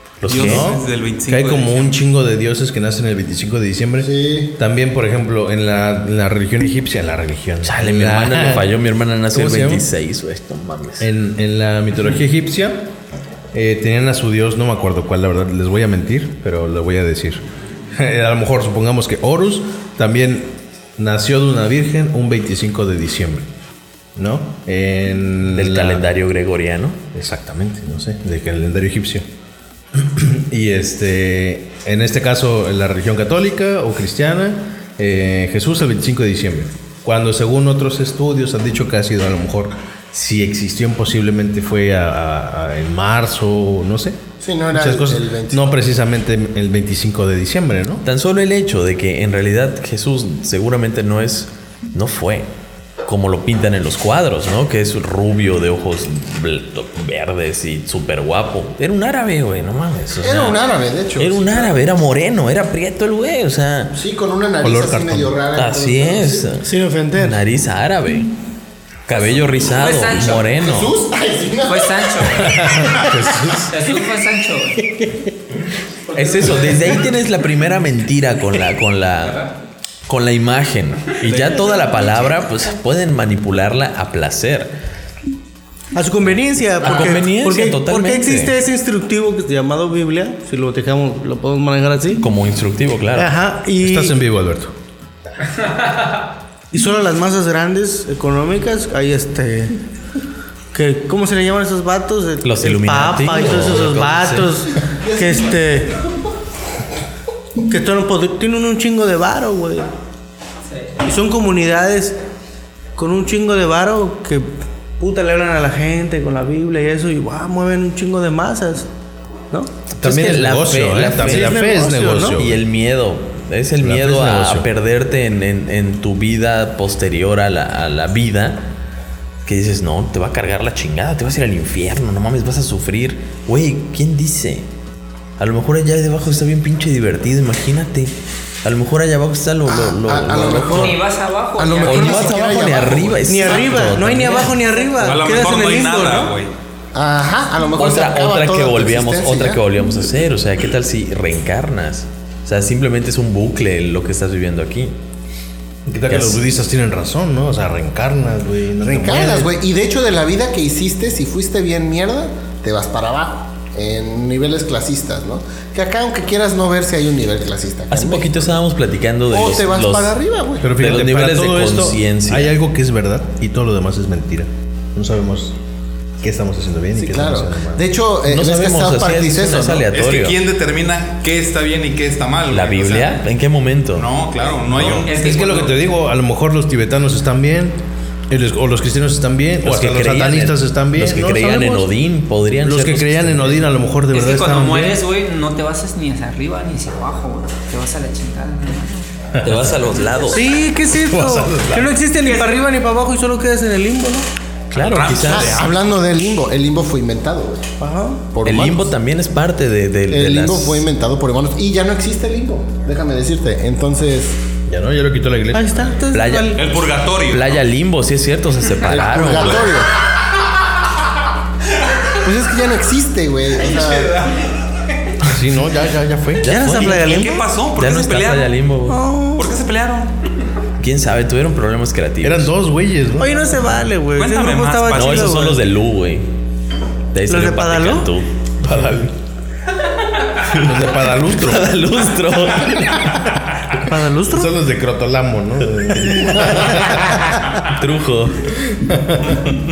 los Dios que- es del Que 25 hay de como diciembre. un chingo de dioses que nacen el 25 de diciembre. Sí. También, por ejemplo, en la, en la religión egipcia, en la religión. Chale, mi La- hermana le falló. Mi hermana nació el ¿Cómo se llama? 26, güey. No mames. En, en la mitología egipcia eh, tenían a su dios, no me acuerdo cuál, la verdad, les voy a mentir, pero lo voy a decir. a lo mejor supongamos que Horus también nació de una virgen un 25 de diciembre, ¿no? En Del la- calendario gregoriano. Exactamente, no sé, del calendario egipcio. y este, en este caso, en la religión católica o cristiana, eh, Jesús el 25 de diciembre. Cuando según otros estudios han dicho que ha sido a lo mejor, si existió posiblemente fue a- a- a- en marzo, no sé. Sí, no era Muchas el- cosas. el 25. No precisamente el 25 de diciembre, ¿no? Tan solo el hecho de que en realidad Jesús seguramente no es, no fue como lo pintan en los cuadros, ¿no? Que es rubio de ojos bl- verdes y súper guapo. Era un árabe, güey, no mames. o Era sea, un árabe, de hecho. Era un árabe, era moreno, era prieto el güey, o sea, Sí, con una nariz Color así cartón. medio rara. así es. Sin ofender. Nariz árabe, cabello rizado, Pues Sancho. moreno. ¿Jesús? Ay, sí, no. Fue Sancho. Jesús fue Sancho. Es eso, desde ahí tienes la primera mentira con la, con la, con la imagen. Y ya toda la palabra, pues pueden manipularla a placer. A su conveniencia. Porque, conveniencia, porque, totalmente. porque existe ese instructivo que- llamado Biblia? Si lo dejamos, lo podemos manejar así. Como instructivo, claro. Ajá. Y, Estás en vivo, Alberto. y solo las masas grandes económicas, hay este. Que, ¿Cómo se le llaman esos vatos? El- Los el Illuminati, Papa y todos o esos cómo vatos. Que este. Que están en poder- tienen un chingo de varo, güey. Y son comunidades con un chingo de varo que puta le hablan a la gente con la Biblia y eso y guau, mueven un chingo de masas, ¿no? También Es que es la negocio, fe- ¿eh? la También fe la es fe es negocio, ¿no? negocio. Y el miedo. Es el La fe miedo es a, negocio. perderte en, en- en tu vida posterior a la, a la vida. Que dices, no, te va a cargar la chingada, te vas a ir al infierno, no mames, vas a sufrir. Güey, ¿quién dice? A lo mejor allá debajo está bien pinche divertido, imagínate. A lo mejor allá abajo está lo... lo- lo- a, Ah, a lo- lo mejor. Ni vas abajo. A lo ni o mejor arriba. ni ni vas siquiera abajo hay ni abajo, arriba. güey. Ni exacto, arriba, no hay ni también. abajo ni arriba. A lo Quedas mejor en no el hay limbo, nada, ¿no? güey. Ajá, a lo mejor se Otra, acaba otra toda ¿eh? que tu volvíamos, existencia otra ya. que volvíamos a hacer. O sea, ¿qué tal si reencarnas? O sea, simplemente es un bucle lo que estás viviendo aquí. ¿Qué tal que Es- los budistas tienen razón, no? O sea, reencarnas, güey. no te Reencarnas, mueres. güey. Y de hecho, de la vida que hiciste, si fuiste bien mierda, te vas para abajo. En niveles clasistas, ¿no? Que acá, aunque quieras no ver si hay un nivel clasista. acá Hace en poquito estábamos platicando de México. O los, Oh, te vas los- para arriba, güey. Pero de los fíjate, niveles de para todo esto conciencia. hay algo que es verdad y todo lo demás es mentira. No sabemos qué estamos haciendo bien y Sí, qué claro. estamos haciendo mal. De hecho, eh, No ves que sabemos, South o sea, Park es dice una eso, ¿no? salida. Es que Aleatorio. quién determina qué está bien y qué está mal. ¿La güey? O sea, Biblia? ¿En qué momento? no, claro, no hay un. Es Es, que que lo que cuando- te digo, a lo mejor los tibetanos están bien, y los- o los cristianos están bien, o hasta los creían en- satanistas están bien. Los que no creían sabemos. en Odín podrían Los ser que creían en Odín a lo mejor de Es verdad que cuando estaban mueres, güey, no te vas ni hacia arriba ni hacia abajo, güey. Te vas a la chingada, ¿no? Te vas a los lados. Sí, ¿qué es esto? Que no existe ni para arriba ni para abajo y solo quedas en el limbo, ¿no? Claro, Ramsas. Ah, quizás. hablando del limbo, el limbo fue inventado, güey. Ajá. por El humanos. limbo también es parte de, de- de El limbo las- fue inventado por humanos y ya no existe el limbo, déjame decirte. Entonces, bien. Ya no, ya lo quitó la Ahí iglesia. está. Entonces, Playa. vale. El purgatorio. Playa Limbo, sí es cierto, se el separaron. güey. purgatorio. Pues es que ya no existe, güey. O sea, Sí, no, ya, ya, ya fue. ¿Ya no está fue. Playa ¿Y Limbo? ¿Qué pasó? ¿Por Ya no qué se está pelearon? Playa Limbo. güey. ¿Por qué se pelearon? Quién sabe, tuvieron problemas creativos. Eran dos güeyes, ¿no? Oye, no se vale, güey. Ese Cuéntame grupo más, estaba Paco. No, chido, esos son güey. los de Lu, güey. De ahí ¿Los salió de Padalú? Paticantú. Padal- Los de Padalustro. Padalustro. ¿Padalustro? Son los de Crotolamo, ¿no? Trujo.